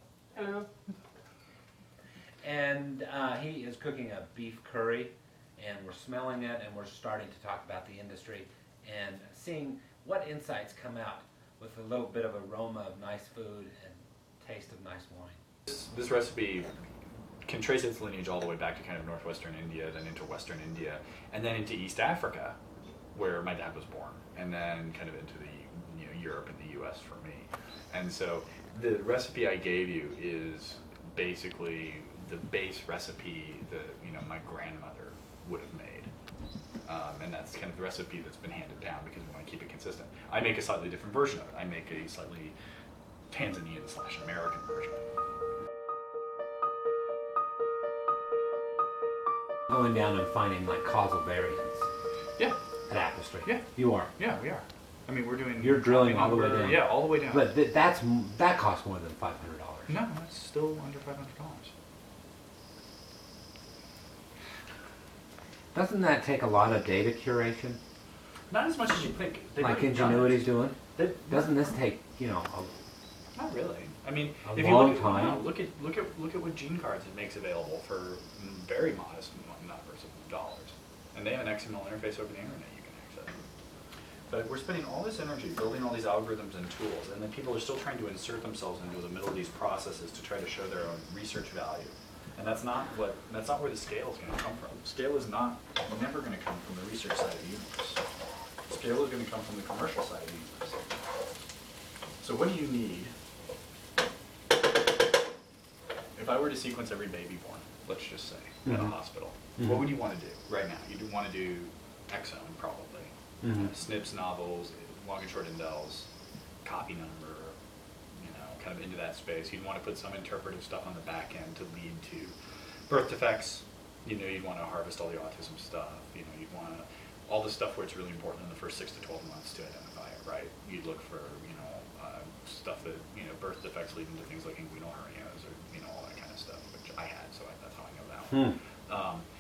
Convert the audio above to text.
Hello. and uh, he is cooking a beef curry, and we're smelling it, and we're starting to talk about the industry and seeing what insights come out with a little bit of aroma of nice food and taste of nice wine. This, this recipe can trace its lineage all the way back to kind of northwestern India, then into western India, and then into East Africa, where my dad was born, and then kind of into the you know Europe and the U.S. for me. And so the recipe I gave you is basically the base recipe that you know my grandmother would have made. Um, and that's kind of the recipe that's been handed down because we want to keep it consistent. I make a slightly different version of it. I make a slightly Tanzanian slash American version. Going down and finding like causal variants Yeah, at Appistry. Yeah. You are. yeah, we are. I mean, we're doing. You're drilling all the way down. Yeah, all the way down. But th- that's m- that costs more than five hundred dollars. no, it's still under five hundred dollars. Doesn't that take a lot of data curation, Not as much as you think. They've like already done it. Ingenuity's doing? They- Doesn't this take you know? A, Not really. I mean, A if you long look at, time. no, look at look at look at what Gene Cards it makes available for very modest m- numbers of dollars, and they have an XML interface over the internet you. But we're spending all this energy building all these algorithms and tools, and then people are still trying to insert themselves into the middle of these processes to try to show their own research value. And that's not what that's not where the scale is going to come from. Scale is not never going to come from the research side of the universe. Scale is going to come from the commercial side of the universe. So what do you need if I were to sequence every baby born, let's just say, at a Mhm. hospital, Mhm. what would you want to do right now? You'd want to do exome, probably. Mhm. Uh, SNPs, novels, long and short indels, copy number, you know, kind of into that space. You'd want to put some interpretive stuff on the back end to lead to birth defects. You know, you'd want to harvest all the autism stuff. You know, you'd want to, all the stuff where it's really important in the first six to 12 months to identify it, right? You'd look for, you know, uh, stuff that, you know, birth defects leading to things like inguinal hernias or, you know, all that kind of stuff, which I had, so I, that's how I know that one. Um,